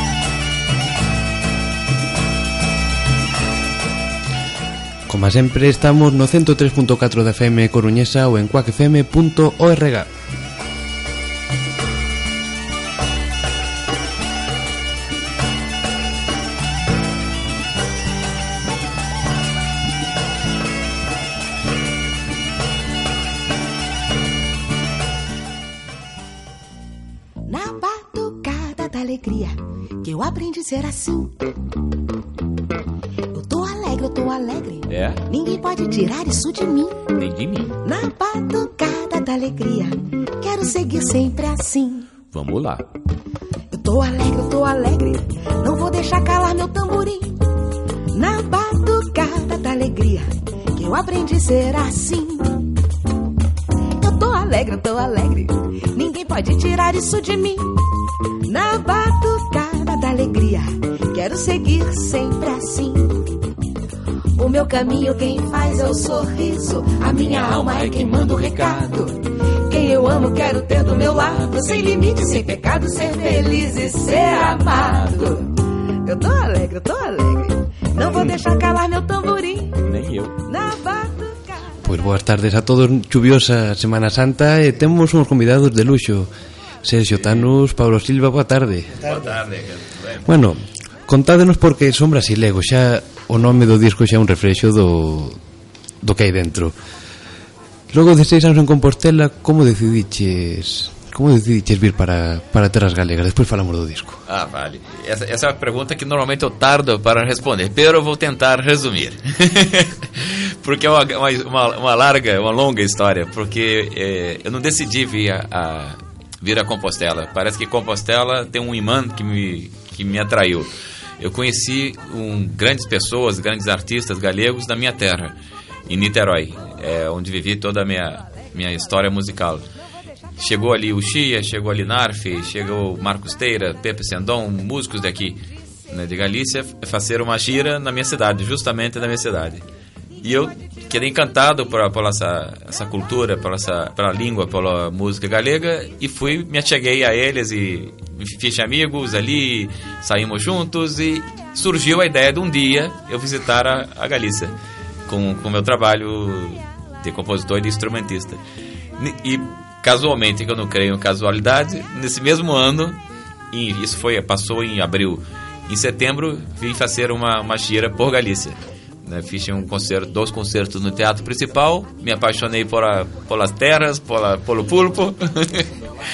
Como sempre, estamos no 103.4 da FM Coruñesa ou en quackfm.org. ser assim. Eu tô alegre, eu tô alegre. É? Ninguém pode tirar isso de mim. Nem de mim. Na batucada da alegria, quero seguir sempre assim. Vamos lá. Eu tô alegre, eu tô alegre. Não vou deixar calar meu tamborim. Na batucada da alegria, que eu aprendi a ser assim. Eu tô alegre, eu tô alegre. Ninguém pode tirar isso de mim. Na batucada quero seguir sempre assim. O meu caminho quem faz é o sorriso. A minha alma é quem manda o recado. Quem eu amo quero ter do meu lado. Sem limite, sem pecado, ser feliz e ser amado. Eu tô alegre, eu tô alegre. Não vou deixar calar meu tamborim. Nem eu. Na batucada. Pois boas tardes a todos, chuviosa Semana Santa e temos uns convidados de luxo Sergio Tanus, Pablo Silva, boa tarde Boa tarde. Bueno, contádenos porque son brasilegos Xa o nome do disco xa é un reflexo do, do que hai dentro Logo de seis anos en Compostela Como decidiches Como decidiches vir para, para Terras Galegas Despois falamos do disco Ah, vale. Essa, é uma pergunta que normalmente eu tardo para responder, pero eu vou tentar resumir. porque é uma, uma, uma larga, uma longa história, porque eh, eu não decidi vir a, a- vir a Compostela. Parece que Compostela tem um imã que me, que me atraiu. Eu conheci um, grandes pessoas, grandes artistas galegos da minha terra, em Niterói, é, onde vivi toda a minha, minha história musical. Chegou ali o Chia, chegou ali Narfe, chegou Marcos Teira, Pepe Sendon, músicos daqui, né, de Galícia, fazer uma gira na minha cidade, justamente na minha cidade. E eu quedei encantado por, por essa, essa cultura, por essa pela língua, pela música galega e fui, me acheguei a eles e fiz amigos ali, saímos juntos e surgiu a ideia de um dia eu visitar a, a Galícia com o meu trabalho de compositor e de instrumentista. E casualmente, que eu não creio em casualidade, nesse mesmo ano, isso foi passou em abril, em setembro vim fazer uma, uma gira por Galícia. Né, fiz um concerto, dois concertos no teatro principal, me apaixonei por a, pelas terras, pela, pelo pulpo,